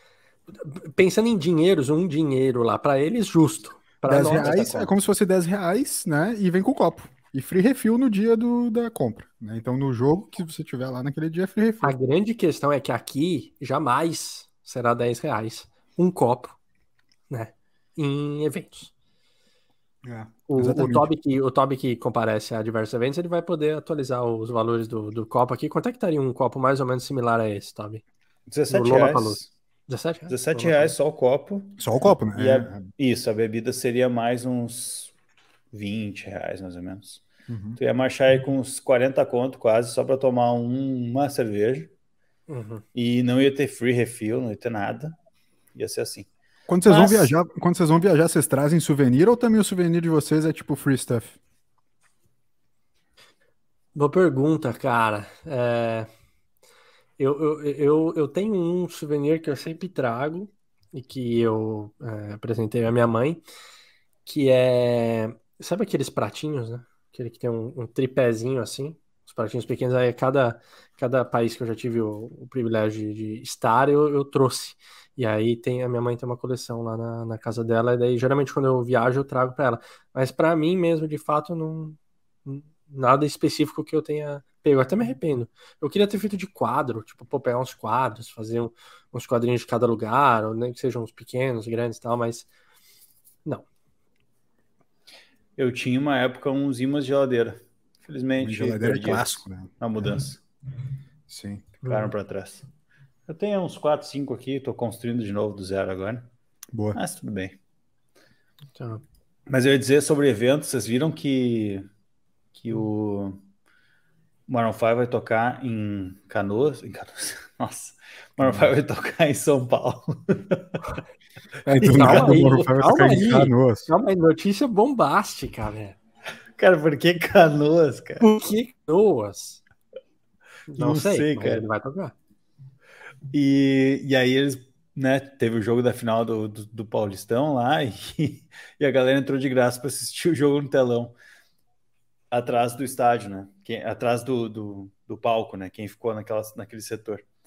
Pensando em dinheiros, um dinheiro lá, para eles, justo. 10 reais é como se fosse 10 reais, né? E vem com o copo. E free refill no dia do, da compra. Né? Então, no jogo que você tiver lá naquele dia, é free refill. A grande questão é que aqui jamais será 10 reais um copo né? em eventos. É, o, o, Toby que, o Toby que comparece a diversos eventos, ele vai poder atualizar os valores do, do copo aqui. Quanto é que estaria um copo mais ou menos similar a esse, Toby? 17 reais. 17 reais? 17 reais só o copo. Só o copo, né? A, isso, a bebida seria mais uns 20 reais, mais ou menos. Uhum. Tu ia marchar aí com uns 40 conto quase, só para tomar um, uma cerveja. Uhum. E não ia ter free refill, não ia ter nada. Ia ser assim. Quando vocês, Mas... vão viajar, quando vocês vão viajar, vocês trazem souvenir ou também o souvenir de vocês é tipo free stuff? Boa pergunta, cara. É... Eu, eu, eu, eu tenho um souvenir que eu sempre trago e que eu é, apresentei à minha mãe, que é Sabe aqueles pratinhos, né? Aquele que tem um, um tripézinho assim, os pratinhos pequenos. Aí cada, cada país que eu já tive o, o privilégio de, estar, eu, eu trouxe. E aí tem a minha mãe tem uma coleção lá na, na casa dela, e daí geralmente quando eu viajo eu trago para ela. Mas para mim mesmo, de fato, não nada específico que eu tenha pego. Eu até me arrependo. Eu queria ter feito de quadro, tipo, pô, pegar uns quadros, fazer um, uns quadrinhos de cada lugar, ou nem que sejam uns pequenos, grandes e tal, mas não, eu tinha uma época uns imãs de geladeira. Felizmente, geladeira é clássico, né? Na mudança. Sim. Ficaram para trás. Eu tenho uns 4, 5 aqui, estou construindo de novo do zero agora. Boa. Mas tudo bem. Tá. Mas eu ia dizer sobre eventos, vocês viram que, que o Maroon 5 vai tocar em Canoas? Em Canoas? Nossa, o Maroon 5 vai tocar em São Paulo. É, calma, aí, calma, aí, calma aí, notícia bombástica, velho. Cara, por que Canoas, cara? Por que Canoas? Não, Não sei, sei cara. Ele vai tocar. E, e aí eles, né, teve o jogo da final do, do, do Paulistão lá e, e, a galera entrou de graça para assistir o jogo no telão atrás do estádio, né? Quem, atrás do, do, do, palco, né? Quem ficou naquela, naquele setor.